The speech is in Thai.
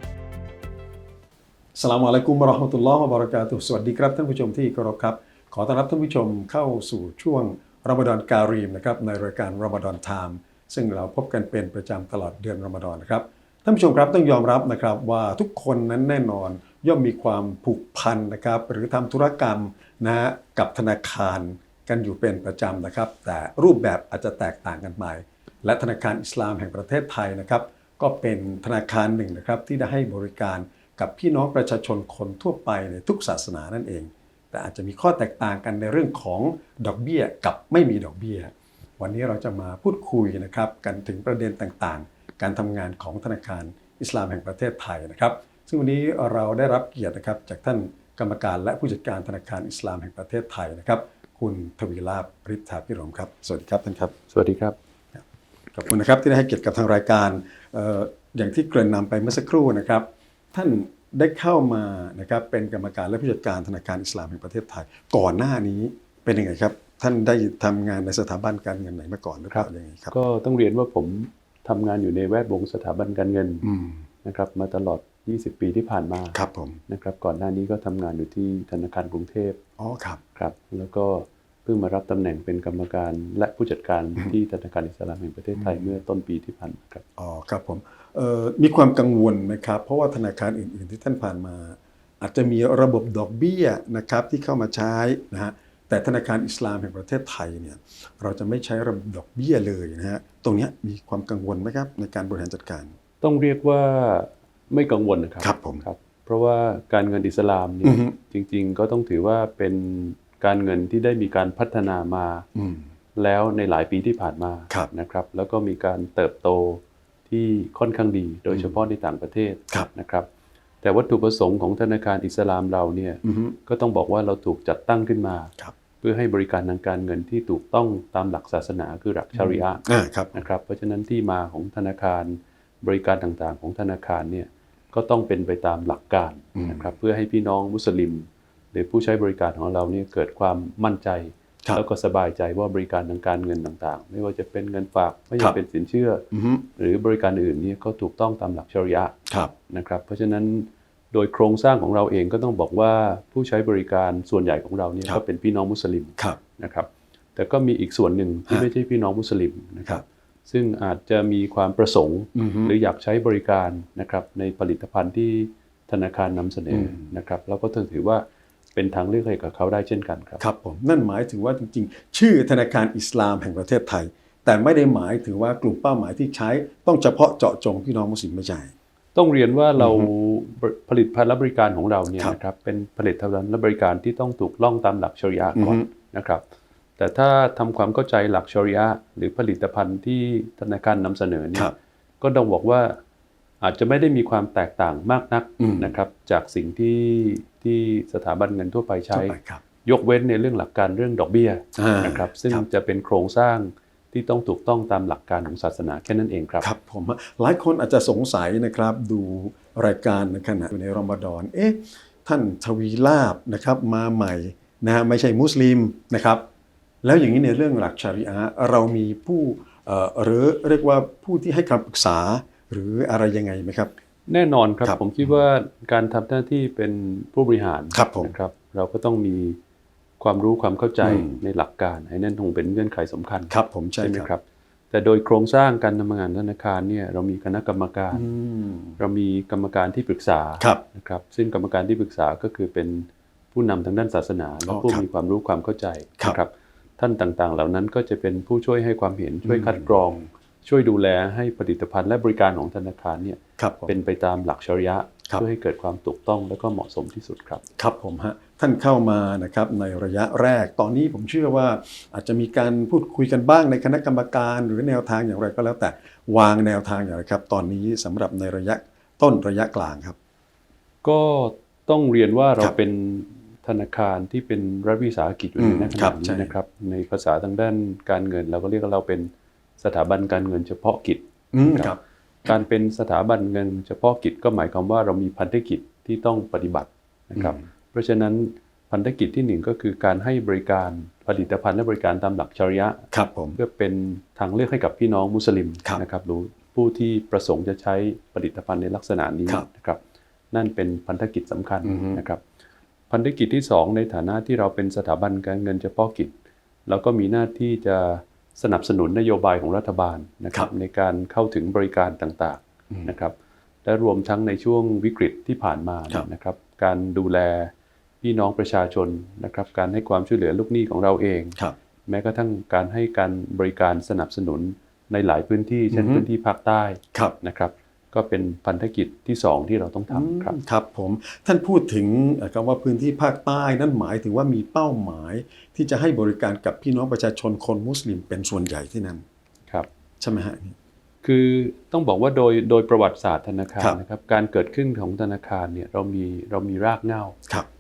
สลามอะลัยกุมวะเราะห์มตุลลอฮ์วะบะเรากาตุสวัสดีครับท่านผู้ชมที่เคารพครับ ขอต้อนรับท่านผู้ชมเข้าสู่ช่วงรอมฎอนการีมนะครับในรายการรอมฎอนไทม์ซึ่งเราพบกันเป็นประจำตลอดเดือนรอมฎอนนะครับท่านผู้ชมครับต้องยอมรับนะครับว่าทุกคนนั้นแน่นอนย่อมมีความผูกพันนะครับหรือทำธุรกรรมนะฮะกับธนาคาร กันอยู่เป็นประจำนะครับ แต่รูปแบบอาจจะแตกต่างกันไป และธนาคารอิสลามแห่งประเทศไทยนะครับ ก็เป็นธนาคารหนึ่งนะครับที่ได้ให้บริการกับพี่น้องประชาชนคนทั่วไปในทุกศาสนานั่นเอง แต่อาจจะมีข้อแตกต่างกันในเรื่องของดอกเบี้ยกับไม่มีดอกเบี้ย วันนี้เราจะมาพูดคุยนะครับกันถึงประเด็นต่างๆ การทำงานของธนาคารอิสลามแห่งประเทศไทยนะครับ ซึ่งวันนี้เราได้รับเกียรตินะครับจากท่านกรรมการและผู้จัดการธนาคารอิสลามแห่งประเทศไทยนะครับ คุณทวีลาภฤทธาพิรมครับ สวัสดีครับท่านครับ สวัสดีครับ ขอบคุณนะครับที่ได้ให้เกียรติกับทางรายการเอ่ออย่างที่เกริ่นนำไปเมื่อสักครู่นะครับ ท่านได้เข้ามานะครับเป็นกรรมการและผู้จัดการธนาคารอิสลามแห่งประเทศไทย ก่อนหน้านี้เป็นยังไงครับ ท่านได้ทำงานในสถาบันการเงินไหนมาก่อนหรือเปล่ายังไงครับ ก็ต้องเรียนว่าผมทำงานอยู่ในแวดวงสถาบันการเงินอืมนะครับมาตลอด 20 ปีที่ผ่านมาครับผมนะครับก่อนหน้านี้ก็ทำงานอยู่ที่ธนาคารกรุงเทพอ๋อครับครับ แล้วก็ เพิ่งมารับตำแหน่งเป็นกรรมการและผู้จัดการที่ธนาคารอิสลามแห่งประเทศไทยเมื่อต้นปีที่ผ่านมาครับอ๋อครับผมเอ่อมีความกังวลไหมครับ เพราะว่าธนาคารอื่น ๆ ที่ท่านผ่านมา อาจจะมีระบบดอกเบี้ยนะครับที่เข้ามาใช้นะฮะแต่ธนาคารอิสลามแห่งประเทศไทยเนี่ยเราจะไม่ใช้ระบบดอกเบี้ยเลยนะฮะตรงเนี้ยมีความกังวลไหมครับในการบริหารจัดการ ต้องเรียกว่าไม่กังวลนะครับครับผมครับ เพราะว่าการเงินอิสลามเนี่อืยอฮึจริง ๆ ก็ต้องถือว่าเป็น การเงินที่ได้มีการพัฒนามาอืมแล้วในหลายปีที่ผ่านมาครับนะครับ แล้วก็มีการเติบโตที่ค่อนข้างดี โดยเฉพาะในต่างประเทศครับนะครับ แต่วัตถุประสงค์ของธนาคารอิสลามเราเนี่ยอือฮึก็ต้องบอกว่าเราถูกจัดตั้งขึ้นมาครับเพื่อให้บริการทางการเงินที่ถูกต้องตามหลักศาสนาคือหลักชาริอะห์อ่าครับนะครับ เพราะฉะนั้นที่มาของธนาคารบริการต่างๆ ของธนาคารเนี่ยก็ต้องเป็นไปตามหลักการอืมนะครับเพื่อให้พี่น้องมุสลิม หรือผู้ใช้บริการของเราเนี่ยเกิดความมั่นใจครับแล้วก็สบายใจว่าบริการทางการเงินต่างๆ ไม่ว่าจะเป็นเงินฝากไม่ครัว่าบเป็นสินเชื่ออือฮึหรือบริการอื่นเนี่ยก็ถูกต้องตามหลักชริยะห์ครับนะครับ เพราะฉะนั้นโดยโครงสร้างของเราเองก็ต้องบอกว่าผู้ใช้บริการส่วนใหญ่ของเราเนี่ยครับก็เป็นพี่น้องมุสลิมครับนะครับ แต่ก็มีอีกส่วนหนึ่งที่ฮะไม่ใช่พี่น้องมุสลิมนะคครัรับบซึ่งอาจจะมีความประสงค์อือฮึหรืออยากใช้บริการนะครับในผลิตภัณฑ์ที่ธนาคารนำเสนออมนะครับ แล้วก็ถือว่า เป็นทางเลือกให้กับเขาได้เช่นกันครับครับผมนั่นหมายถึงว่าจริงๆ ชื่อธนาคารอิสลามแห่งประเทศไทย แต่ไม่ได้หมายถึงว่ากลุ่มเป้าหมายที่ใช้ต้องเฉพาะเจาะจงพี่น้องมุสลิมไม่ใช่ต้องเรียนว่าเราอือผลิตภัณฑ์และบริการของเราเนี่ยครับนะครับเป็นผลิตภัณฑ์และบริการที่ต้องถูกล่องตามหลักชริยะห์ก่อนอือฮึนะครับ แต่ถ้าทำความเข้าใจหลักชริยะห์หรือผลิตภัณฑ์ที่ธนาคารนำเสนอเนี่คยรับก็ต้องบอกว่า อาจจะไม่ได้มีความแตกต่างมากนักอืมนะครับ จากสิ่งที่ที่สถาบันเงินทั่วไปใช้ทั่วไปครับยกเว้นในเรื่องหลักการเรื่องดอกเบี้ยอ่านนะครับ ซึ่งครับจะเป็นโครงสร้างที่ต้องถูกต้องตามหลักการของศาสนาแค่นั้นเองครับครับผมหลายคนอาจจะสงสัยนะครับดูรายการในขณะอยู่ในรอมฎอนเอ๊ะท่านทวีลาบนะครับมาใหม่นะฮะไม่ใช่มุสลิมนะครับ แล้วอย่างนี้ในเรื่องหลักชาริอะห์เรามีผู้เอ่อหรือเรียกว่าผู้ที่ให้คำปรึกษา หรืออะไรยังไงไหมครับ แน่นอนครับครับผมคิดว่าการทำหน้าที่เป็นผู้บริหารครับผมนะครับ เราก็ต้องมีความรู้ความเข้าใจอืมในหลักการไอ้นั่นคงเป็นเงื่อนไขสำคัญครับ ผมใช่ใช่ไหมครับครับ แต่โดยโครงสร้างการทำงานธนาคารเนี่ยเรามีคณะกรรมการอืมเรามีกรรมการที่ปรึกษาครับนะครับ ซึ่งกรรมการที่ปรึกษาก็คือเป็นผู้นำทางด้านศาสนา และอ๋อผู้ครับมีความรู้ความเข้าใจครับนะครับ ท่านต่างๆ เหล่านั้นก็จะเป็นผู้ช่วยให้ความเห็นช่วยอืมคัดกรอง ช่วยดูแลให้ผลิตภัณฑ์และบริการของธนาคารเนี่ยครับผมเป็นไปตามหลักชริยะห์ครับเพื่อให้เกิดความถูกต้องและก็เหมาะสมที่สุดครับ ครับผมฮะท่านเข้ามานะครับในระยะแรก ตอนนี้ผมเชื่อว่าอาจจะมีการพูดคุยกันบ้างในคณะกรรมการ หรือแนวทางอย่างไรก็แล้วแต่วางแนวทางอย่างไรครับ ตอนนี้สำหรับในระยะต้นระยะกลางครับ ก็ต้องเรียนว่าเราครับเป็นธนาคารที่เป็นรัฐวิสาหกิจอยู่ในอืมณขครัณะบนี้ใช่นะครับ ในภาษาทางด้านการเงินเราก็เรียกว่าเราเป็น สถาบันการเงินเฉพาะกิจอืมคครัรับบการเป็นสถาบันเงินเฉพาะกิจก็หมายความว่าเรามีพันธกิจที่ต้องปฏิบัตินะครับอืมเพราะฉะนั้นพันธกิจที่หนึ่งก็คือการให้บริการผลิตภัณฑ์และบริการตามหลักชาริยะห์ครับผมเพื่อเป็นทางเลือกให้กับพี่น้องมุสลิมครับนะครับหรือผู้ที่ประสงค์จะใช้ผลิตภัณฑ์ในลักษณะนี้ครับนะครับ นั่นเป็นพันธกิจสำคัญอือฮึนะครับ พันธกิจที่สองในฐานะที่เราเป็นสถาบันการเงินเฉพาะกิจเราก็มีหน้าที่จะ สนับสนุนนโยบายของรัฐบาลนะครับในการเข้าถึงบริการต่างๆนะครับและรวมทั้งในช่วงวิกฤตที่ผ่านมาครับนะครับการดูแลพี่น้องประชาชนนะครับการให้ความช่วยเหลือลูกหนี้ของเราเองครับแม้กระทั่งการให้การบริการสนับสนุนในหลายพื้นที่เช่นอือฮึพื้นที่ภาคใต้ครับนะครับ ก็เป็นพันธกิจที่สองที่เราต้องทำครับอืมครับผมท่านพูดถึงเอ่อคำว่าพื้นที่ภาคใต้นั่นหมายถึงว่ามีเป้าหมายที่จะให้บริการกับพี่น้องประชาชนคนมุสลิมเป็นส่วนใหญ่ที่นั่นครับใช่ไหมฮะคือต้องบอกว่าโดยโดยประวัติศาสตร์ธนาคารครับนะครับการเกิดขึ้นของธนาคารเนี่ยเรามีเรามีรากเหง้าครับ